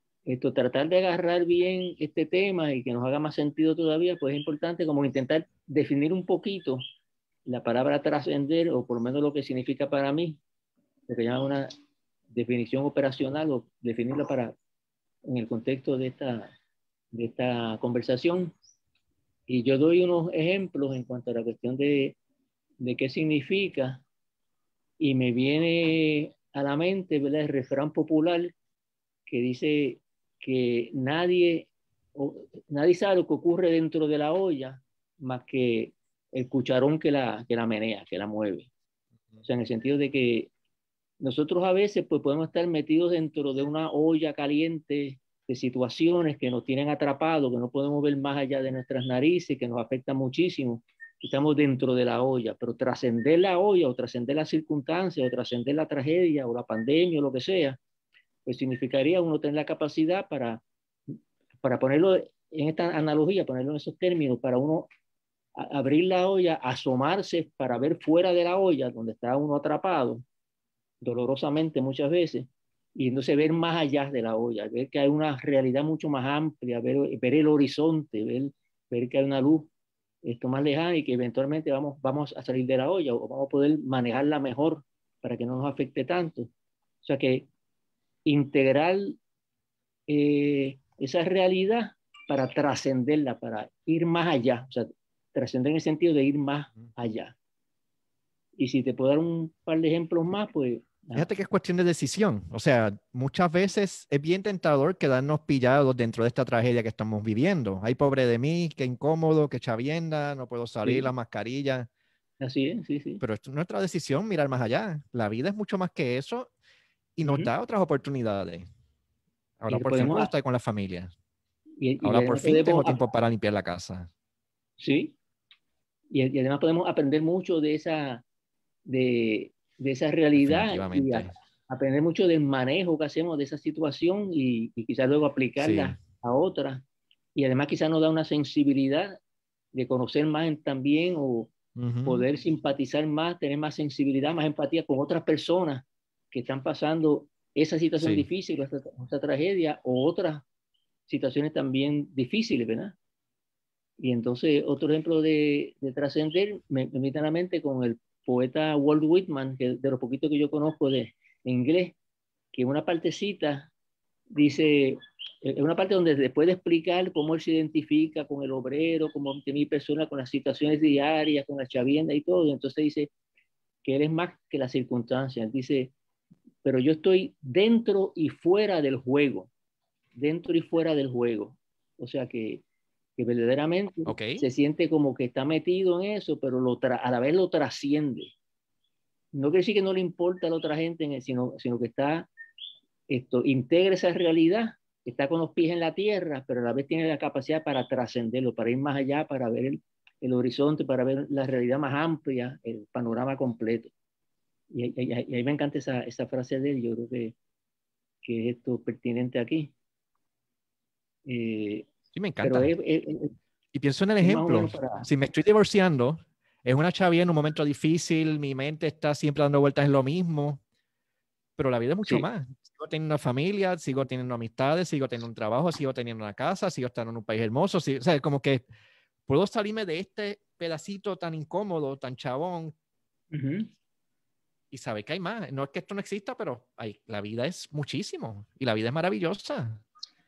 esto, tratar de agarrar bien este tema y que nos haga más sentido todavía, pues es importante como intentar definir un poquito la palabra trascender, o por lo menos lo que significa para mí, lo que llama una definición operacional, o definirla para, en el contexto de esta, de esta conversación. Y yo doy unos ejemplos en cuanto a la cuestión de, de qué significa, y me viene a la mente ¿verdad? el refrán popular que dice que nadie nadie sabe lo que ocurre dentro de la olla más que el cucharón que la, que la menea, que la mueve. O sea, en el sentido de que nosotros a veces pues podemos estar metidos dentro de una olla caliente de situaciones que nos tienen atrapados, que no podemos ver más allá de nuestras narices, que nos afectan muchísimo. Estamos dentro de la olla, pero trascender la olla o trascender las circunstancias o trascender la tragedia o la pandemia o lo que sea, pues significaría uno tener la capacidad para, para ponerlo en esta analogía, ponerlo en esos términos, para uno abrir la olla, asomarse para ver fuera de la olla donde está uno atrapado, dolorosamente muchas veces, y entonces ver más allá de la olla, ver que hay una realidad mucho más amplia, ver, ver el horizonte, ver, ver que hay una luz esto más lejana y que eventualmente vamos, vamos a salir de la olla o vamos a poder manejarla mejor para que no nos afecte tanto. O sea que integrar eh, esa realidad para trascenderla, para ir más allá, o sea, trascender en el sentido de ir más allá. Y si te puedo dar un par de ejemplos más, pues Fíjate que es cuestión de decisión. O sea, muchas veces es bien tentador quedarnos pillados dentro de esta tragedia que estamos viviendo. Ay, pobre de mí, qué incómodo, qué chavienda, no puedo salir, la mascarilla. Así es, sí, sí. Pero es nuestra decisión mirar más allá. La vida es mucho más que eso y nos da otras oportunidades. Ahora por fin puedo estar con la familia. Ahora por fin tengo tiempo para limpiar la casa. Sí. Y, y además podemos aprender mucho de esa, de, de esa realidad y aprender mucho del manejo que hacemos de esa situación y, quizás luego aplicarla a otras. Y además quizás nos da una sensibilidad de conocer más también o poder simpatizar más, tener más sensibilidad, más empatía con otras personas que están pasando esa situación difícil, esta, tragedia o otras situaciones también difíciles, ¿verdad? Y entonces otro ejemplo de, de trascender me, me a la mente con el poeta Walt Whitman, que de lo poquito que yo conozco de inglés, que en una partecita dice, en una parte donde después de explicar cómo él se identifica con el obrero, como mi persona, con las situaciones diarias, con la chavienda y todo, entonces dice que él es más que las circunstancias. Dice, pero yo estoy dentro y fuera del juego, dentro y fuera del juego. O sea que que verdaderamente se siente como que está metido en eso, pero lo a la vez lo trasciende. No quiere decir que no le importa a la otra gente, sino, sino que está, esto, integra esa realidad, está con los pies en la tierra, pero a la vez tiene la capacidad para trascenderlo, para ir más allá, para ver el, el, horizonte, para ver la realidad más amplia, el panorama completo. Y, y, ahí me encanta esa, esa, frase de él, yo creo que, que es esto pertinente aquí. Eh, Sí, me encanta. y pienso en el ejemplo. Si me estoy divorciando, es una chavía en un momento difícil, mi mente está siempre dando vueltas en lo mismo, pero la vida es mucho más. Sigo teniendo una familia, sigo teniendo amistades, sigo teniendo un trabajo, sigo teniendo una casa, sigo estando en un país hermoso. o sea, como que puedo salirme de este pedacito tan incómodo, tan chabón. Y saber que hay más. No es que esto no exista, pero hay, la vida es muchísimo y la vida es maravillosa.